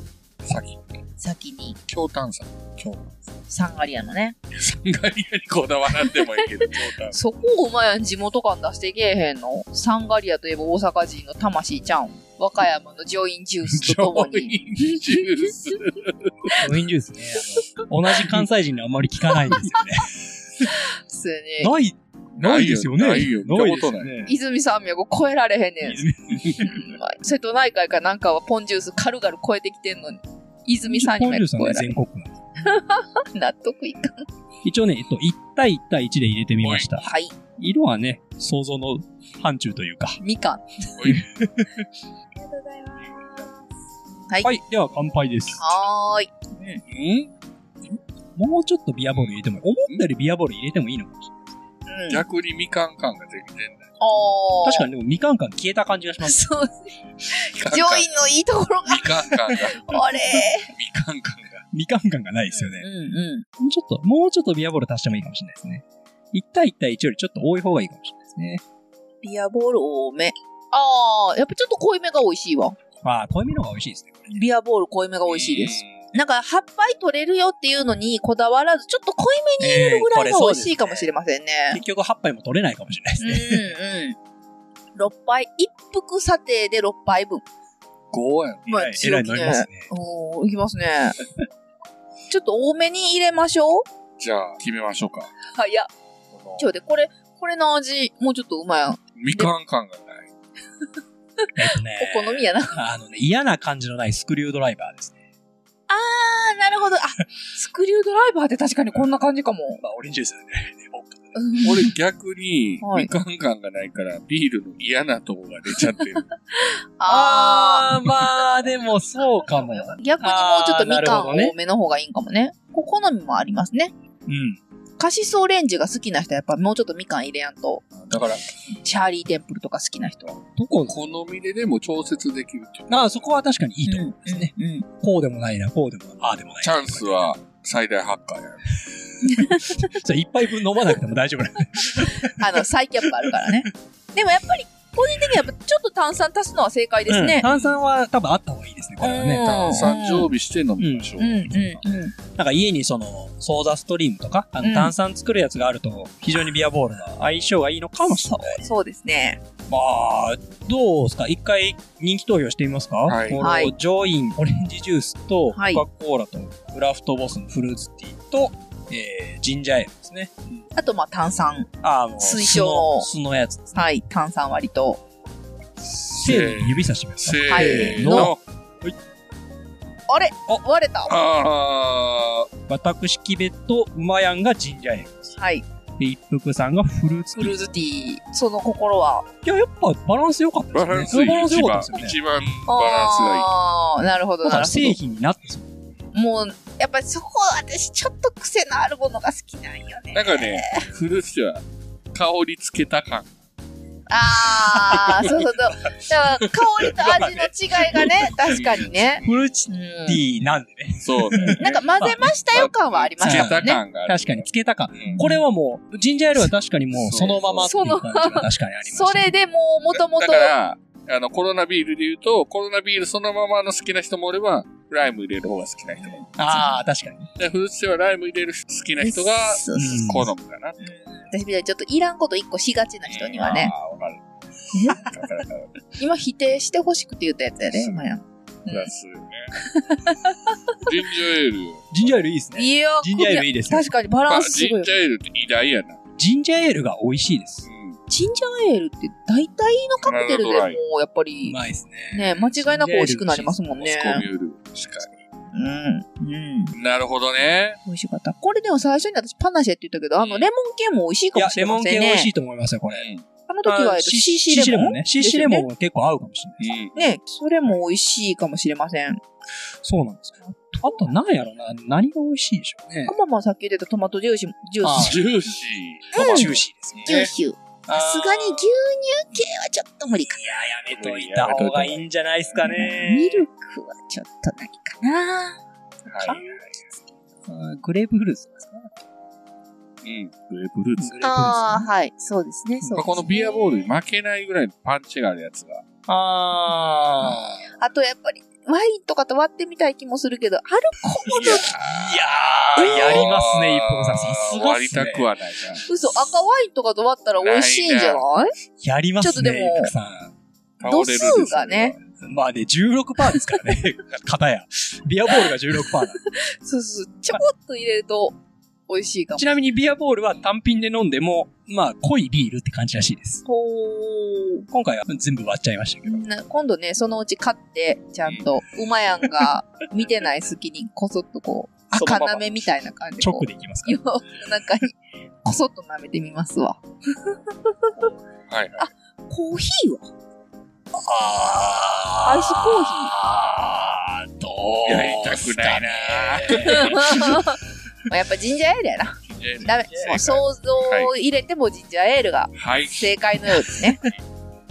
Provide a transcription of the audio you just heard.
先。先に。強炭酸。強炭サンガリアのね。酸。ガリアにこだわらんでもいいけど、強炭酸。そこをうまいやん地元感出してけえへんのサンガリアといえば大阪人の魂ちゃうん。和歌山のジョインジュースととも上に。位ジュース。ウインジュースね、あの、同じ関西人にあんまり聞かないんです よね。そうやね。ない、ないですよね。ないよ。見たことなない。いですよね。泉山脈を超えられへんねん。泉うん瀬戸内海かなんかはポンジュース軽々超えてきてんのに。泉山ポンジュー脈ス超はね、えられへ全ん。国区なんです。納得いかん。一応ね、えっと、1対1対1で入れてみました。はい。色はね、想像の範疇というか。みかん。おいはいはい、では乾杯です。はーい。んもうちょっとビアボール入れても、思ったよりビアボール入れてもいいのかもしれない。うん。あ逆にみかん感が出てんだよ。ー確かにでもみかん感消えた感じがします。そう。みかんジョ感インのいいところが。みかん感が。あれみかん感が。みかん感がないですようね。んうん。もうちょっと、もうちょっとビアボール足してもいいかもしれないですね。1対1対1よりちょっと多い方がいいかもしれないですね。ビアボール多め。あー、やっぱちょっと濃いめが美味しいわ。まあ、濃いめの方が美味しいですね。これねビアボール濃いめが美味しいです。うん。なんか、8杯取れるよっていうのにこだわらず、ちょっと濃いめに入れるぐらいが美味しいかもしれませんね。結局8杯も取れないかもしれないですうんね。うん。6杯、一服査定で6杯分。 5やん。まあえらい強気えらい飲みねますね。おー、いきますね。ちょっと多めに入れましょう。じゃあ、決めましょうか。はいや、こちょ、ので、これ、これの味、もうちょっとうまいやん。おみかん感がない。えっと ね。好みやな。あのね、嫌な感じのないスクリュードライバーですね。あー、なるほど。あ、スクリュードライバーって確かにこんな感じかも。まあ、オレンジですよね。俺逆に、はいみかん感がないから、ビールの嫌なとこが出ちゃってる。 ああー、まあ、でもそうか も。ー逆にもうちょっとみかあーなるんほどね多めの方がいいんかもね。こう好みもありますね。うん。カシスオレンジが好きな人はやっぱもうちょっとみかん入れやんと、だから、チャーリーテンプルとか好きな人は。どこ好みででも調節できるっていう。ああ、そこは確かにいいと思うんですね。うん。うんこうでもないな、こうでもない、ああでもない。チャンスは最大8回やる。じゃあ一杯分飲まなくても大丈夫なあの、サイキャップあるからね。でもやっぱり、個人的にはやっぱちょっと炭酸足すのは正解ですね。炭酸は多分あった方がいいですね、これはね。うん炭酸3常備して飲みましょう。うん、うん、うん。なんか家にその、ソーダストリームとか、あうのん炭酸作るやつがあると、非常にビアボールの相性がいいのかもしれない。そうですね。まあ、どうですか一回人気投票してみますか、はいこはのいジョイン、オレンジジュースと、コはカ・いコーラと、クラフトボスのフルーツティーと、えー、ジンジャーエールですね。あと、まあ、炭酸。ああの、酢推奨の、酢のやつですね。はい、炭酸割りと。せーの指さしてみますかせはいーの。あれあ割れたあー私、キベと、うまやんがジンジャーエールです。はい、で、一服さんがフルーツテフィー。ルーツティー。その心は。いや、やっぱバランス良かったですバね。ランスいい。バランス一良か番った、ですよね。一番バランスがいい。ああ、なるほど、だなかるらほ製品になってそう。ど。もう、やっぱりそこは私、ちょっと癖のあるものが好き なんよね。なんかね、フルーツティーは香りつけた感。ああ、そうそうそう。だから、香りと味の違いがね、確かにね。フルーツテうん。ィーなんでね。そうね。なんか混ぜましたよ感はありましつけたもたんね。感がある。確かに、つけたか。うんこれはもう、ジンジャーエールは確かにもう、そそうのままっていう感じが確かにありましたねそれでもう、もともだとだ、から、あの、コロナビールで言うと、コロナビールそのままの好きな人もおれば、ライム入れる方が好きな人もいる。ああ、確かに。で、フルーツではライム入れる好きな人が、そうそううん好みかな。私みたいにちょっといらんこと一個しがちな人にはね、ああ、わかる。だから、今否定してほしくて言ったやつやね、今や。プ ラスね。ジンジャーエール。ジンジャーエールいいですね。いやジンジャーエールいいですね確かにバまラあ、ンスすジごンいジ。ャーエールって偉大やな。ジンジャーエールが美味しいです。うジンジャーエールって大体のカクテルでなるほども、やっぱうり、まいですね。ね、間違いなく美味しくなりますもんん。モスコミね。ュール。しかうん。うん。に。なるほどね。美味しかった。これでも最初に私パナシェって言ったけど、あの、レモン系も美味しいいかやも、しレれモまンせ系ん美ね。味しいと思いますよ、これ。あの時は、えっと、シ CC レモンね。CC レモンも結構合うかもしれない。うん。ね、それも美味しいかもしれません。そうなんですよ。あと、なんやろな。何が美味しいでしょうねあ。まあまあさっき言ってたトマトジューシーも、ジューあシジューシうんジューシーですね。ー。ジューシー。さすがに牛乳系はちょっと無理かやめといた方がいいんじゃないですかな。ね。ミルクはちょっと何かな。ー。はい。うんグレープフルーツですかうん。グレープフルーツ。グレープフルーツねああ、はい。そうですね。そうまあ、このビアボールに負けないぐらいのパンチがあるやつが。あー。あとやっぱり、ワインとかと割ってみたい気もするけど、アルコール、いやー、やりますね、一本さん。さすがっ割りすたねく。はない嘘、赤ワインとかと割ったら美味しいんじゃないやりまちょすっとね、で一も服さな。度倒れるでし数ょがね。ん。まあね、16%ですからね、 片や。ビアボールが16%なんで。そうそう。ちょこっと入れると美味しいかもち。なみにビアボールは単品で飲んでも、まあ、濃いビールって感じらしいです。ほ今回は全部割っちゃいましたけど。ー。今度ね、そのうち買って、ちゃんと、馬やんが見てない隙にこそっとこう、その赤ままなめみたいな感じでこ直う。でいきますか洋ら。服の中に、こそっと舐めてみますわ。はいはい。コーヒーはあアイスコーヒーあー、どうやりたくないなまあやっぱジンジャーエールやな。ダメ。もう正解想像を入れてもジンジャーエールがはい。正解のようで すね。